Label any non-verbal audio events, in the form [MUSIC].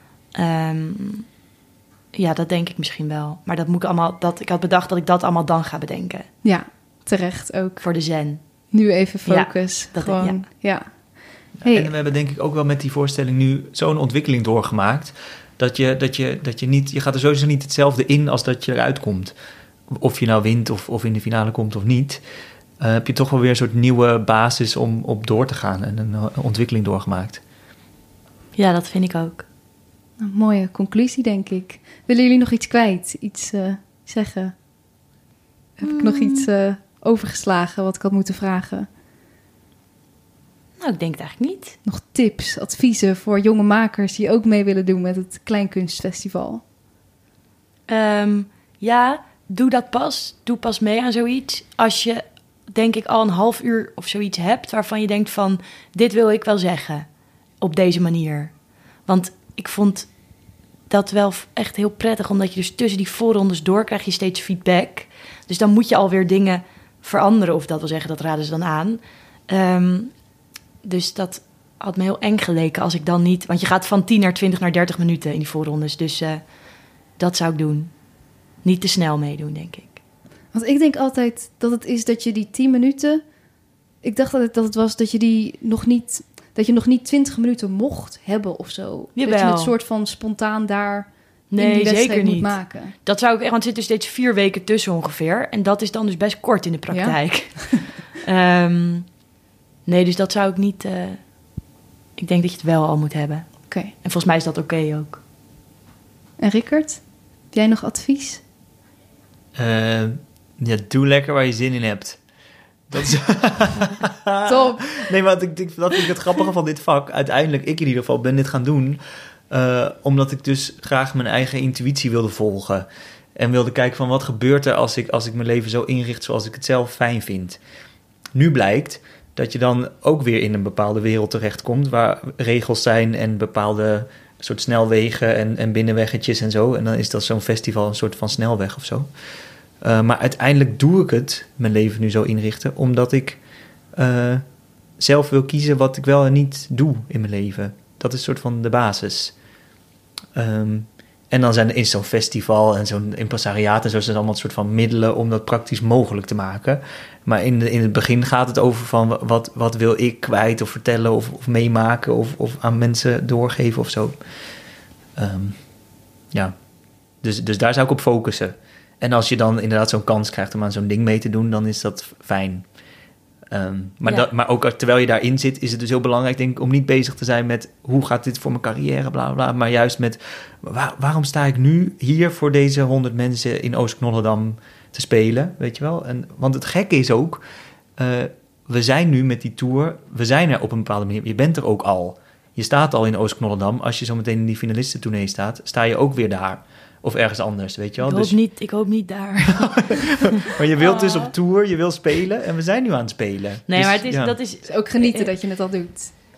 Ehm, ja, dat denk ik misschien wel. Maar dat moet ik allemaal. Dat, ik had bedacht dat ik dat allemaal dan ga bedenken. Ja, terecht ook. Voor de zen. Nu even Ja, focus. dat- Gewoon, ja. Hey. En we hebben denk ik ook wel met die voorstelling nu zo'n ontwikkeling doorgemaakt. Dat je, dat je, dat je niet, je gaat er sowieso niet hetzelfde in als dat je eruit komt. Of je nou wint of, of in de finale komt of niet. eh, heb je toch wel weer een soort nieuwe basis om op door te gaan en een, eh, ontwikkeling doorgemaakt. Ja, dat vind ik ook. Een mooie conclusie, denk ik. Willen jullie nog iets kwijt? Iets eh, zeggen? Heb ik nog iets eh, overgeslagen wat ik had moeten vragen? Nou, ik denk het eigenlijk niet. Nog tips, adviezen voor jonge makers die ook mee willen doen met het Kleinkunstfestival? Ehm, ja, doe dat pas. Doe pas mee aan zoiets. Als je, denk ik, al een half uur of zoiets hebt waarvan je denkt van... dit wil ik wel zeggen op deze manier. Want ik vond dat wel echt heel prettig... omdat je dus tussen die voorrondes door krijg je steeds feedback. Dus dan moet je alweer dingen veranderen. Of dat wil zeggen, dat raden ze dan aan. Ehm, dus dat had me heel eng geleken als ik dan niet... Want je gaat van 10 naar 20 naar 30 minuten in die voorrondes. Dus... eh, dat zou ik doen. Niet te snel meedoen, denk ik. Want ik denk altijd dat het is dat je die 10 minuten. Ik dacht dat het, dat het was dat je die nog niet. Dat je nog niet 20 minuten mocht hebben of zo. Dat je het soort van spontaan daar in Nee, die wedstrijd zeker moet niet. maken. Dat zou ik echt, want er zitten steeds vier weken tussen ongeveer. En dat is dan dus best kort in de praktijk. [LAUGHS] Ehm, nee, dus dat zou ik niet. eh, ik denk dat je het wel al moet hebben. Oké. En volgens mij is dat oké ook. En Rickert, heb jij nog advies? Eh, ja, doe lekker waar je zin in hebt. Dat is... [LAUGHS] Top. Nee, maar ik, ik, dat vind ik het grappige van dit vak. Uiteindelijk, ik in ieder geval, ben dit gaan doen... eh, omdat ik dus graag mijn eigen intuïtie wilde volgen. En wilde kijken van wat gebeurt er als ik, als ik mijn leven zo inricht zoals ik het zelf fijn vind. Nu blijkt dat je dan ook weer in een bepaalde wereld terechtkomt... waar regels zijn en bepaalde soort snelwegen en, en binnenweggetjes en zo. En dan is dat zo'n festival een soort van snelweg of zo. Uh, maar uiteindelijk doe ik het, mijn leven nu zo inrichten, omdat ik uh, zelf wil kiezen wat ik wel en niet doe in mijn leven. Dat is een soort van de basis. Um, en dan zijn er in zo'n festival en zo'n impresariaat en zo zijn allemaal soort van middelen om dat praktisch mogelijk te maken. Maar in, de, in het begin gaat het over van wat, wat wil ik kwijt of vertellen of, meemaken of, of aan mensen doorgeven of zo. Um, ja, dus, dus daar zou ik op focussen. En als je dan inderdaad zo'n kans krijgt om aan zo'n ding mee te doen, dan is dat fijn. Um, maar, Ja. dat, maar ook terwijl je daarin zit, is het dus heel belangrijk, denk ik, om niet bezig te zijn met hoe gaat dit voor mijn carrière, bla bla. Maar juist met waar- waarom sta ik nu hier voor deze honderd mensen in Oost-Knollendam te spelen, weet je wel? En, want het gekke is ook, eh, we zijn nu met die tour, we zijn er op een bepaalde manier, je bent er ook al. Je staat al in Oost-Knollendam. Als je zo meteen in die finalistentournee staat, sta je ook weer daar. Of ergens anders, weet je wel? Ik hoop, Dus, niet, ik hoop niet daar. [LAUGHS] maar je wilt dus op tour, je wil spelen en we zijn nu aan het spelen. Nee, Dus, maar het is, ja. dat is... Dus ook genieten dat je het al doet.